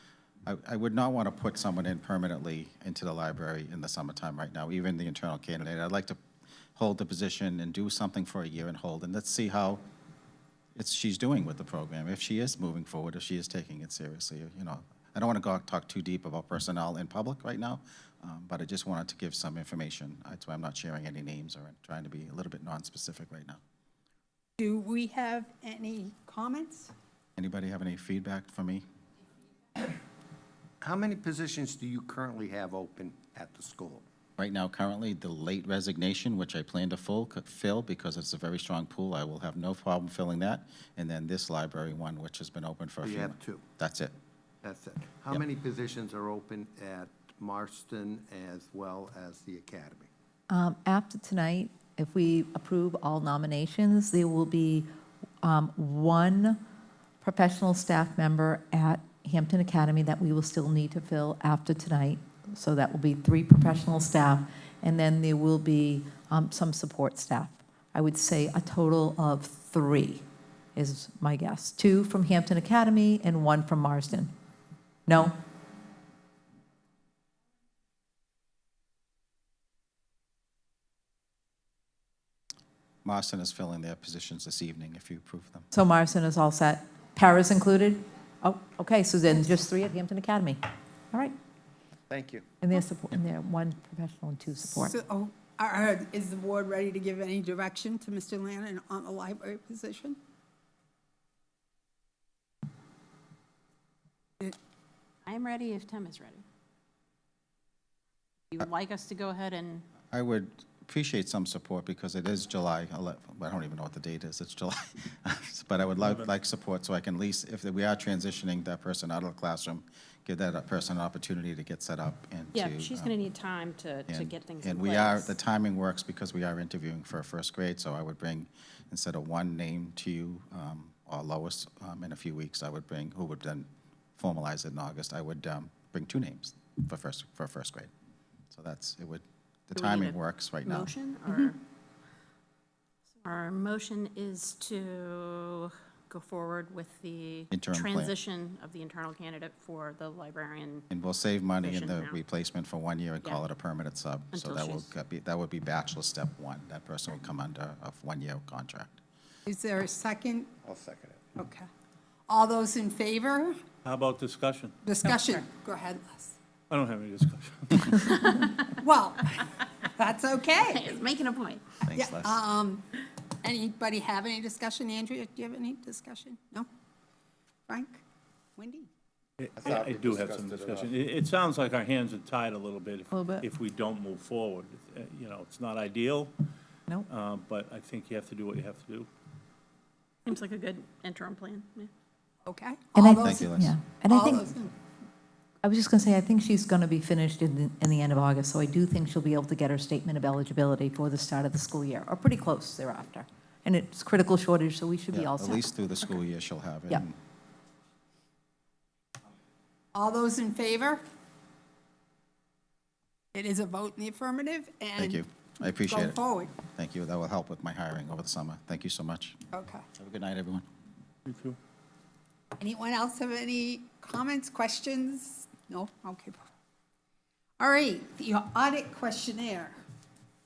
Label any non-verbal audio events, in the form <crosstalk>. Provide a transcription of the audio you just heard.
I, I would not want to put someone in permanently into the library in the summertime right now, even the internal candidate. I'd like to hold the position and do something for a year and hold, and let's see how it's, she's doing with the program, if she is moving forward, if she is taking it seriously, you know. I don't want to go out, talk too deep about personnel in public right now, um, but I just wanted to give some information. That's why I'm not sharing any names or trying to be a little bit non-specific right now. Do we have any comments? Anybody have any feedback for me? How many positions do you currently have open at the school? Right now, currently, the late resignation, which I plan to full, fill because it's a very strong pool, I will have no problem filling that. And then this library one, which has been open for a You few have months. two. That's it. That's it. How many positions are open at Marston as well as the academy? Um, After tonight, if we approve all nominations, there will be um, one professional staff member at Hampton Academy that we will still need to fill after tonight. So that will be three professional staff, and then there will be um, some support staff. I would say a total of three is my guess. Two from Hampton Academy and one from Marsden. No? Marston is filling their positions this evening if you approve them. So Morrison is all set. Paris included? Oh, okay, so then just three at Hampton Academy. All right. Thank you. And they're support, and they're one professional and two support. So, oh, are- are- Is the board ready to give any direction to Mr. Lannan on the library position? I'm ready if Tim is ready. Uh, You would like us to go ahead and, I would appreciate some support because it is July 11, I don't even know what the date is, it's July. <laughs> But I would like, like support so I can at least, if we are transitioning that person out of the classroom, give that person an opportunity to get set up and to. uh, yeah, she's going to need time to, to and- get things in And place. we are, the timing works because we are interviewing for first grade, so I would bring, instead of one name to you, um, or Lois, um, in a few weeks, I would bring, who would then formalize it in August, I would um, bring two names for first, for first grade. So that's, it would, the Do we need timing a works right now. Motion or? Mm-hmm. Our motion is to go forward with the Interim plan. transition of the internal candidate for the librarian. And we'll save money in Efficient the now. replacement for one year and call Yeah. it a permanent sub. So Until that will she's- get be, that would be bachelor step one. That person would come under a one-year contract. Is there a second? I'll second it. Okay. All those in favor? How about discussion? Discussion. Go ahead, Les. I don't have any discussion. Well, <laughs> that's <laughs> okay. It's making a point. Thanks, Yeah, Les. um, Anybody have any discussion? Andrea, do you have any discussion? No? Frank? Wendy? I thought we I do have discussed some it discussion. It, it sounds like our hands are tied a little bit. if- Little bit. If we don't move forward, Uh, you know, it's not ideal, No? uh, but I think you have to do what you have to do. Seems like a good interim plan. yeah. Okay. And I All think- those. Thank you, Les. Yeah, and I all think, those in- I was just going to say, I think she's going to be finished in, the- in the end of August, so I do think she'll be able to get her statement of eligibility for the start of the school year, or pretty close thereafter. And it's critical shortage, so we should be Yeah, all At set. least through the school year she'll have it. Yeah. and- All those in favor? It is a vote in the affirmative and. Thank you. I appreciate Go it. forward. Thank you. That will help with my hiring over the summer. Thank you so much. Okay. Have a good night, everyone. You too? Anyone else have any comments, questions? No? Okay. All right, the audit questionnaire.